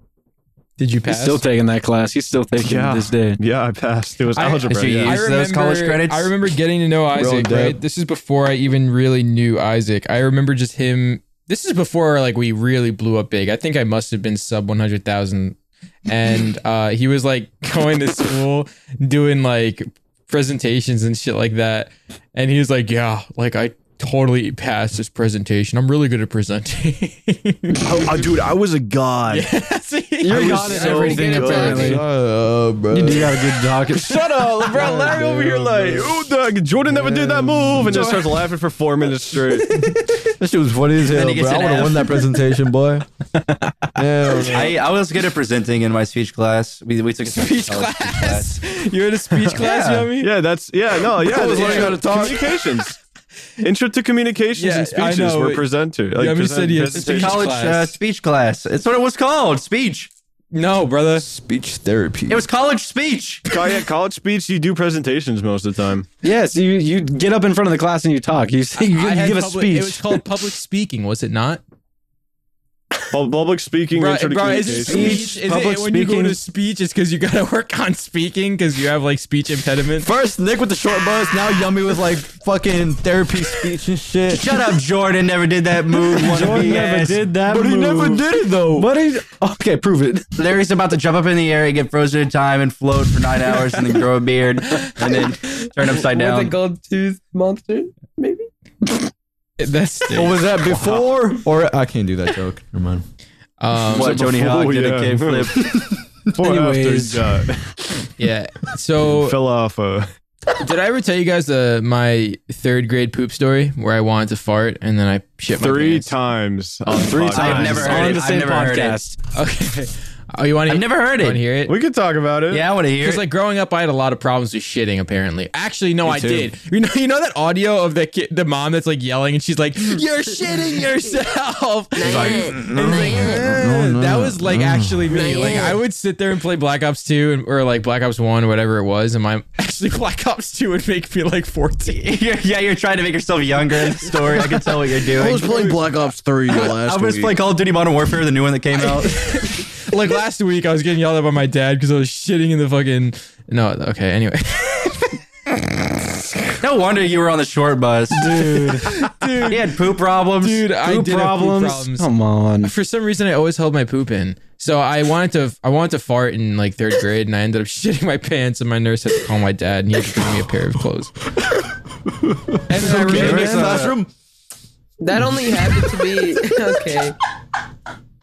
Did you he's pass? still taking that class. He's still taking Yeah. it this day. yeah, I passed. It was I- algebra. Did you yeah. use those college credits? I remember getting to know Isaac, dead. right? This is before I even really knew Isaac. I remember just him. This is before like we really blew up big. I think I must have been sub 100,000 and uh he was like going to school doing like presentations and shit like that. And he was like, "Yeah, like I totally passed this presentation. I'm really good at presenting." Oh, oh, dude, I was a god. You're God at everything, good. apparently. up, bro. You do got a good docket. Shut up, LeBron Larry over here like, ooh, Doug, Jordan never did that move, and just starts laughing for four minutes straight. That shit was funny as hell, he bro. gets I an would have F. won that presentation, boy. yeah, I, I was good at presenting in my speech class. We, we took a speech class. You had a speech class, you Yeah. know what I mean? Yeah, that's yeah, no, yeah. I was the learning intro how to talk. Communications. intro to communications Yeah, and I speeches know, were but- presenter. Like, Yeah, but you said you had present- It's a Speech college uh, class. speech class. It's what it was called. Speech. No, brother. speech therapy. It was college speech. Co- yeah, college speech. You do presentations most of the time. Yes, you you get up in front of the class and you talk. You, say- you, I you had give a public- It was speech. called public speaking, was it not? Pub- Public speaking. Bro, intro to bro, is it communications. speech? Is public it when you go to speaking. speech, it's because you gotta work on speaking because you have like speech impediment? First Nick with the short bus, now Yummy with like fucking therapy speech and shit. Shut up, Jordan. Never did that move. Jordan wannabe never ass. did that. but he never move. did it though. But he okay, prove it. Larry's about to jump up in the air, and get frozen in time, and float for nine hours, and then grow a beard, and then turn upside With a down. gold tooth monster, maybe. That's What was that before? Or I can't do that joke. Never mind. um, what So Tony before- Hawk did yeah. a kickflip. Before Anyways. after yeah. uh, So fell off. Uh, did I ever tell you guys uh, my third grade poop story where I wanted to fart and then I shit my three pants? times. on Three podcast. times I've never heard on it. the I've same never heard it. Okay. podcast. Oh, you want to? I've never heard Want to it. hear it? We could talk about it. Yeah, I want to hear Because it. like growing up, I had a lot of problems with shitting. Apparently, actually, no, I did. You know, you know that audio of the kid, the mom that's like yelling, and she's like, "You're shitting yourself." And it's like, mm, "Eh." that was like actually me. Like I would sit there and play Black Ops Two and, or like Black Ops One or whatever it was, and my actually Black Ops Two would make me like fourteen. You're- yeah, you're trying to make yourself younger in the story. I can tell what you're I doing. was playing Black Ops 3 the last I'm gonna week. play Call of Duty Modern Warfare, the new one that came out. like last week, I was getting yelled at by my dad because I was shitting in the fucking. No, okay. Anyway, No wonder you were on the short bus, dude. dude, he had poop problems. dude, I Poop did have poop problems. problems. Come on. for some reason I always held my poop in. So I wanted to I wanted to fart in like third grade and I ended up shitting my pants and my nurse had to call my dad and he had to bring me a pair of clothes. And then I in remember the classroom. That only happened to be okay.